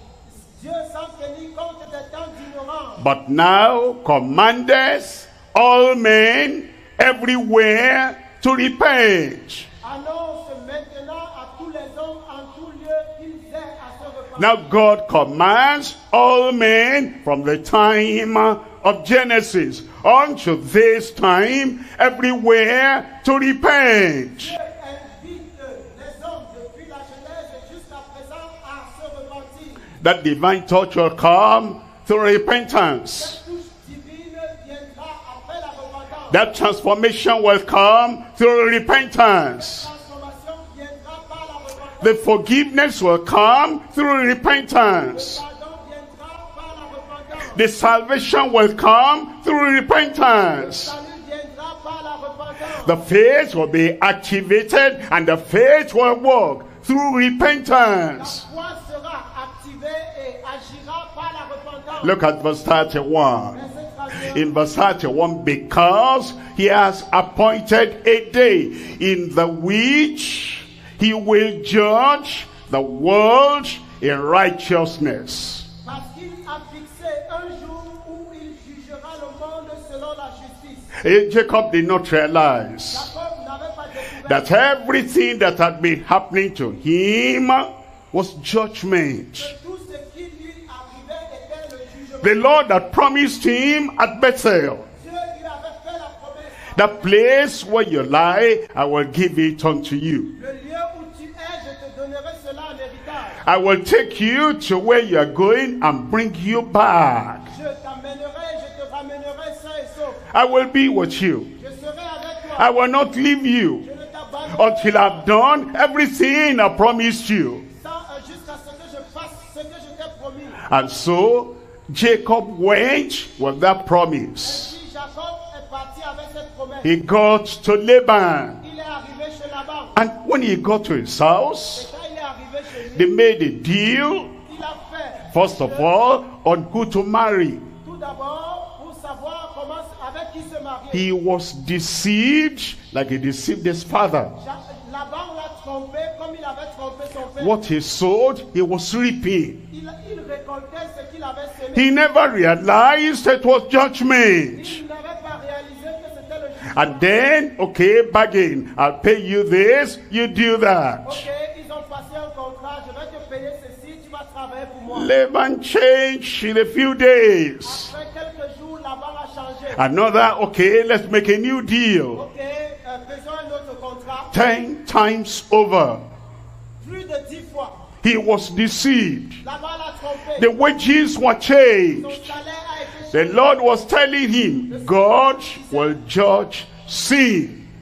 Dieu, sans tenir compte des temps but now commandeth all men everywhere to repent. Now God commands all men from the time of Genesis unto this time everywhere to repent. Dieu invite les hommes depuis la Genèse jusqu'à présent à se repentir. That divine touch will come through repentance. Cette touche divine viendra après la repentance. That transformation will come through repentance. The forgiveness will come through repentance. The salvation will come through repentance. The faith will be activated and the faith will work through repentance. Look at verse 31. In verse 31, because he has appointed a day in the which he will judge the world in righteousness. Parce qu'il a fixé un jour où il jugera le monde selon la justice. Eh, Jacob did not realize Jacob n'avait pas découvert that everything that had been happening to him was judgment. que tout ce qui lui arrivait était le jugement. The Lord had promised him at Bethel, Dieu lui avait fait la promesse. the place where you lie, I will give it unto you. I will take you to where you are going and bring you back. Je t'amènerai, je te ramènerai sain et sauf. I will be with you. Je serai avec toi. I will not leave you Je ne t'abandonnerai until I've done everything I promised you. euh, jusqu'à ce que je fasse ce que je t'ai promis. And so Jacob went with that promise. Si Jacob est parti avec cette promesse, He got to Laban. il est arrivé chez Laban. And when he got to his house, they made a deal, first of all, on who to marry. He was deceived like he deceived his father. What he sowed, he was reaping. He never realized it was judgment. And then, okay, bargain. I'll pay you this, you do that. Moi. Laban changed in a few days. Another, okay, let's make a new deal. Ten times over. He was deceived. The wages were changed. The. Lord was telling him, God will judge sin.